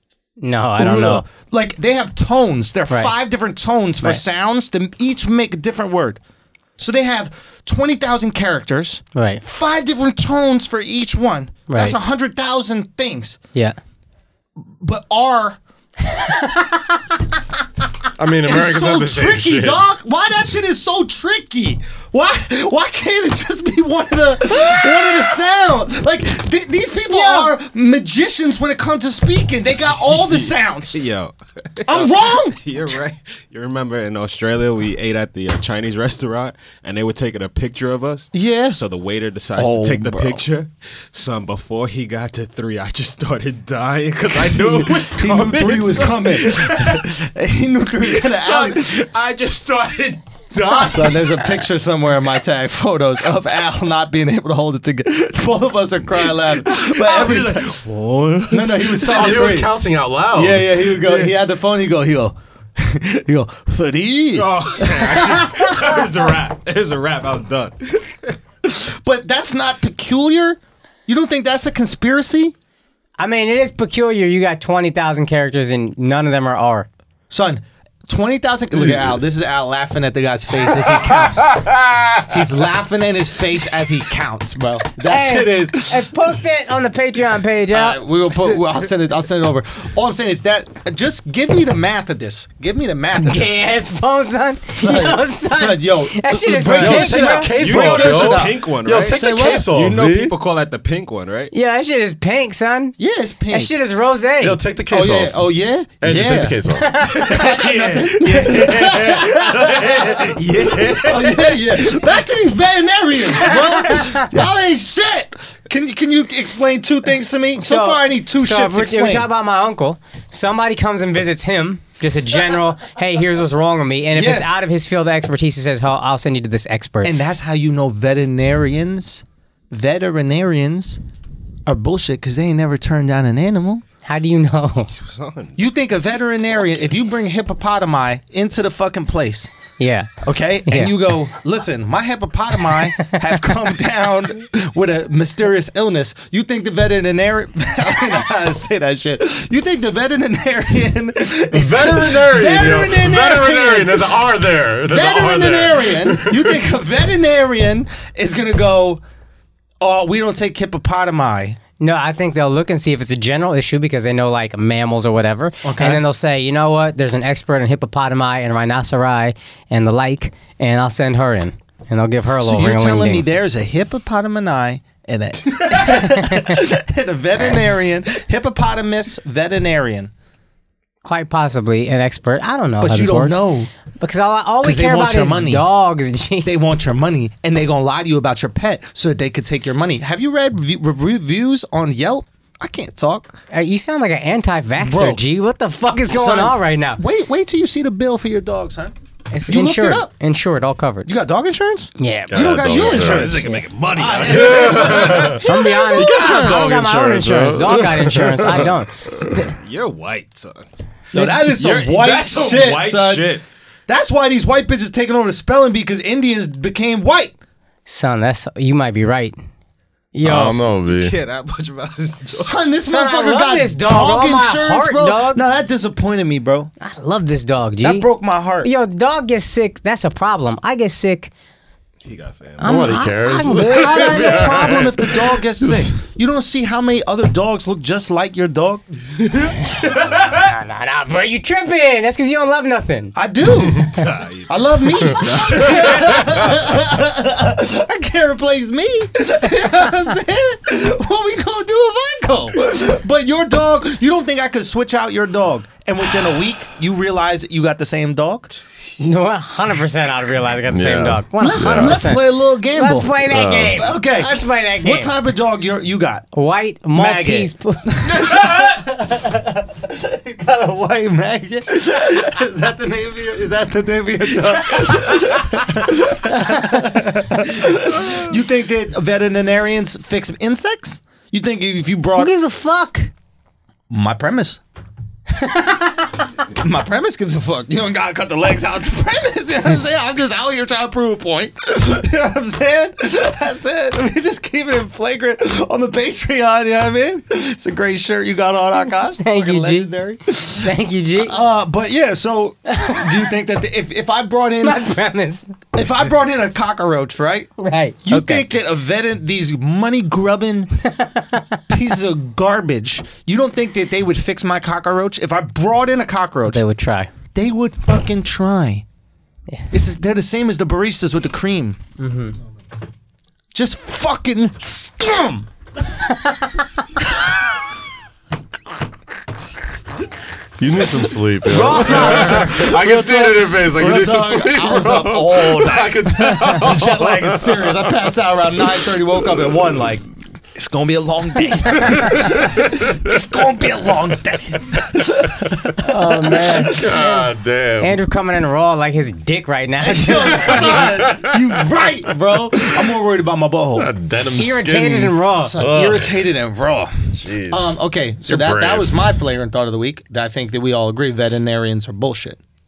No, I don't know. Like they have tones. There are Right. five different tones for Right. sounds that each make a different word. So they have twenty thousand characters. Right. Five different tones for each one. That's Right. hundred thousand things. Yeah. But R I mean, Americans is have so the same tricky, shit. dog. Why that shit is so tricky? Why why can't it just be one of the one of the sound? Like th- these people Yeah. are magicians when it comes to speaking. They got all the sounds. Yo, I'm wrong. you're right. You remember in Australia we ate at the uh, Chinese restaurant and they were taking a picture of us. Yeah. So the waiter decides Oh, to take the bro. picture. Son, before he got to three, I just started dying because I knew it was He coming. knew three was son. coming. he knew three was gonna Son, out. I just started dying. Son, there's a picture somewhere in my tag photos of Al not being able to hold it together. Both of us are crying loud. But every just time, no, no, he was Oh, talking he was three. counting out loud. Yeah, yeah, he would go. He had the phone. He go. He go. you go thirty. Oh, it was a rap. It was a rap. I was done. But that's not peculiar. You don't think that's a conspiracy, I mean, it is peculiar. You got twenty thousand characters and none of them are R. son? Twenty thousand. Look at Al. This is Al laughing at the guy's face as he counts. He's laughing at his face as he counts, bro. That shit is. Hey, post it on the Patreon page. Uh, Al. we will put. I'll send it. I'll send it over. All I'm saying is that uh, just give me the math of this. Give me the math of Gay this. ass phone, son. Son, yo, son. son, yo, that shit is bro, Yo, Yo, ridiculous. take that bro. case You off, know yo. the pink one, Yo, right? take Say the what? case off, you know B. people call that the pink one, right? Yeah, that shit is pink, son. Yeah, it's pink. That shit is rose. Yo, take the oh case yeah. off. Oh yeah. Andrew, yeah. take the case off. yeah. yeah. yeah. Oh yeah, yeah. Back to these veterinarians, bro. Y'all ain't shit. Can you can you explain two things to me? So, far, I need two so shits if we're, if we explained. talk about my uncle. Somebody comes and visits him. Just a general, hey, here's what's wrong with me. And if it's Yeah. out of his field of expertise, he says, oh, I'll send you to this expert. and that's how you know veterinarians, veterinarians, are bullshit because they ain't never turned down an animal. How do you know? You think a veterinarian, if you bring hippopotami into the fucking place, yeah. okay, Yeah. and you go, listen, my hippopotami have come down with a mysterious illness. You think the veterinarian? I say that shit. You think the veterinarian? is- Veterinarian. yo. Veterinarian. Veterinarian. There's an R there. There's an R there. veterinarian? you think a veterinarian is gonna go? Oh, we don't take hippopotami. No, I think they'll look and see if it's a general issue because they know like mammals or whatever. Okay. And then they'll say, you know what? There's an expert in hippopotami and rhinoceri and the like, and I'll send her in. And I'll give her a So little you're ring telling me ring there's a hippopotami and a, and a veterinarian, hippopotamus veterinarian. Quite possibly an expert. I don't know. But how you this don't works. know. Because all, I- all we 'Cause they care want about your is money. dogs. G. They want your money and they gonna lie to you about your pet so that they could take your money. Have you read re- re- reviews on Yelp? I can't talk. Uh, you sound like an Bro. anti-vaxxer, G. What the fuck is going Son, on right now? Wait, wait till you see the bill for your dog, son. It's you looked it insured. up. Insured, all covered. You got dog insurance? yeah, You don't Yeah, got dog your insurance. insurance. This nigga making money out here. I'm be honest. got I don't got my own insurance. insurance, bro. Dog got insurance. I don't. You're white, son. Yo, that is some You're- white that's some shit, white son. shit. That's why these white bitches taking over the spelling bee because Indians became white. Son, that's you might be right. Yo, I don't know, B. Yeah, that much about this. dog. Son, this Son, I motherfucker love got this dog, dog all my insurance, heart, bro. dog. No, that disappointed me, bro. I love this dog, G. That broke my heart. Yo, dog gets sick. That's a problem. I get sick. He got family. Nobody I- cares. I'm good. How that's a problem if the dog gets sick? You don't see how many other dogs look just like your dog? nah, nah, nah, bro. You tripping? That's because you don't love nothing. I do. I love me. I can't replace me. you know what I'm saying? What we gonna do if I go? But your dog, you don't think I could switch out your dog? And within a week, you realize that you got the same dog. No, 100. percent I'd realize I got the same Yeah. Uh, dog. Let's, 100. let's percent play a little gamble. Let's play that game. Okay. Let's play that game. What type of dog you you got? White Maltese. Got a white maggot. is that the name of your? Is that the name of your dog? you think that veterinarians fix insects? You think if you Who brought gives a fuck? my premise? My premise gives a fuck. You don't gotta cut the legs out the premise. You know what I'm saying? I'm just out here trying to prove a point. you know what I'm saying? That's it. We just keep it in flagrant on the Patreon. You know what I mean? It's a great shirt you got on, Akash. Thank you, Fucking G. legendary. Thank you, G. Uh, but yeah, so do you think that the, if if I brought in My premise. if I brought in a cockroach, right? Right. You Okay. think that a vet these money grubbing pieces of garbage, you don't think that they would fix my cockroach? If I brought in a cockroach, they would try? they would fucking try. This is they're the same as the baristas with the cream. Mm-hmm. Just fucking scum. You need some sleep. yo. Raw talk. I can see it in your face. Like, you Real need some talk, sleep. I was bro. up all night. I could tell. jet lag is serious. I passed out around nine thirty. Woke up at one. Like it's gonna be a long day. it's gonna be a long day. Oh man. God damn. Andrew coming in raw like his dick right now. Yo, son, you right, bro. I'm more worried about my butthole. That denim Irritated skin. and raw. Son, irritated and raw. Jeez. Um, okay, so You're that, that brave. was my flagrant thought of the week. I think that we all agree veterinarians are bullshit.